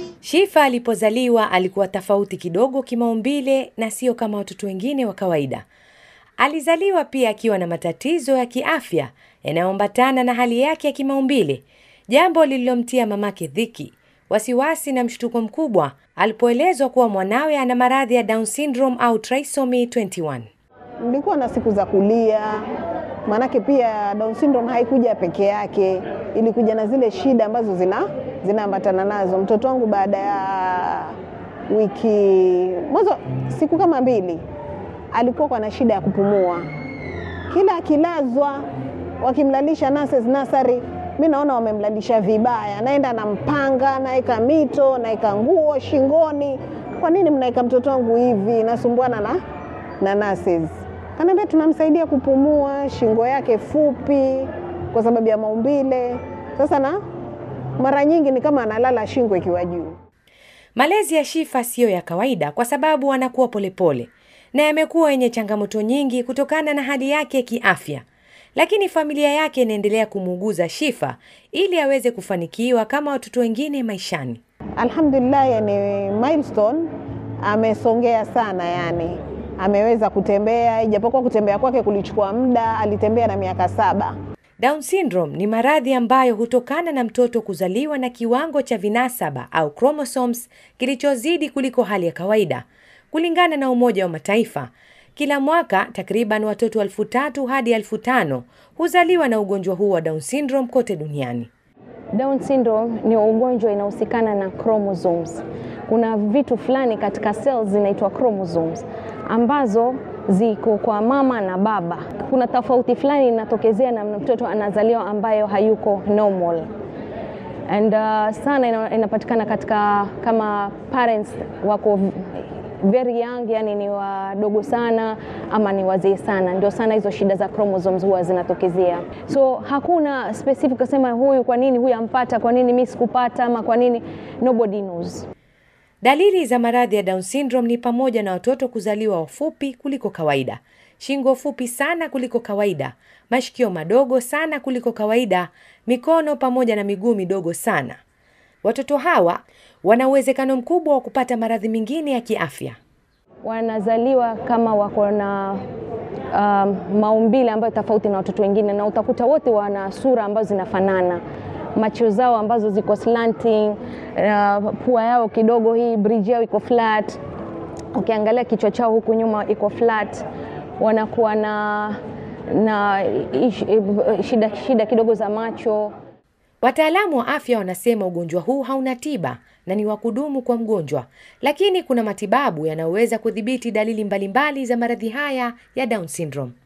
Shifa alipozaliwa alikuwa tofauti kidogo kimaumbile na sio kama watoto wengine wa kawaida. Alizaliwa pia akiwa na matatizo ya kiafya yanayoambatana na hali yake ya kimaumbile, jambo lililomtia mamake dhiki, wasiwasi na mshtuko mkubwa alipoelezwa kuwa mwanawe ana maradhi ya Down syndrome au trisomy 21. Nilikuwa na siku za kulia, maanake pia Down syndrome haikuja peke yake, ilikuja na zile shida ambazo zina zinaambatana nazo. Mtoto wangu baada ya wiki mwanzo, siku kama mbili, alikuwa kwa na shida ya kupumua, kila akilazwa, wakimlalisha nurses nasari mi naona wamemlalisha vibaya, naenda na mpanga, naeka mito, naeka nguo shingoni. Kwa nini mnaeka mtoto wangu hivi? nasumbwana na na nurses kaniambia tunamsaidia kupumua, shingo yake fupi kwa sababu ya maumbile. Sasa na mara nyingi ni kama analala shingo ikiwa juu. Malezi ya Shifa siyo ya kawaida kwa sababu anakuwa polepole na yamekuwa yenye changamoto nyingi kutokana na hali yake kiafya, lakini familia yake inaendelea kumuuguza Shifa ili aweze kufanikiwa kama watoto wengine maishani. Alhamdulillah, yani milestone amesongea sana, yani ameweza kutembea, ijapokuwa kutembea kwake kulichukua muda. Alitembea na miaka saba. Down syndrome ni maradhi ambayo hutokana na mtoto kuzaliwa na kiwango cha vinasaba au chromosomes kilichozidi kuliko hali ya kawaida. Kulingana na Umoja wa Mataifa, kila mwaka takriban watoto elfu tatu hadi elfu tano huzaliwa na ugonjwa huu wa Down syndrome kote duniani. Down syndrome ni ugonjwa inahusikana na chromosomes. Kuna vitu fulani katika cells zinaitwa chromosomes ambazo ziko kwa mama na baba. Kuna tofauti fulani inatokezea na mtoto anazaliwa ambayo hayuko normal. And uh, sana inapatikana katika kama parents wako very young, yani ni wadogo sana ama ni wazee sana, ndio sana hizo shida za chromosomes huwa zinatokezea. So hakuna specific kusema huyu kwa nini huyu ampata, kwa nini mimi sikupata, ama kwa nini, nobody knows. Dalili za maradhi ya Down syndrome ni pamoja na watoto kuzaliwa wafupi kuliko kawaida, shingo fupi sana kuliko kawaida, mashikio madogo sana kuliko kawaida, mikono pamoja na miguu midogo sana. Watoto hawa wana uwezekano mkubwa wa kupata maradhi mengine ya kiafya. Wanazaliwa kama wako na um, maumbile ambayo tofauti na watoto wengine, na utakuta wote wana sura ambazo zinafanana macho zao ambazo ziko slanting, uh, pua yao kidogo hii bridge yao iko flat. Ukiangalia kichwa chao huku nyuma iko flat, wanakuwa na na ish, shida, shida kidogo za macho. Wataalamu wa afya wanasema ugonjwa huu hauna tiba na ni wa kudumu kwa mgonjwa, lakini kuna matibabu yanayoweza kudhibiti dalili mbalimbali mbali za maradhi haya ya Down syndrome.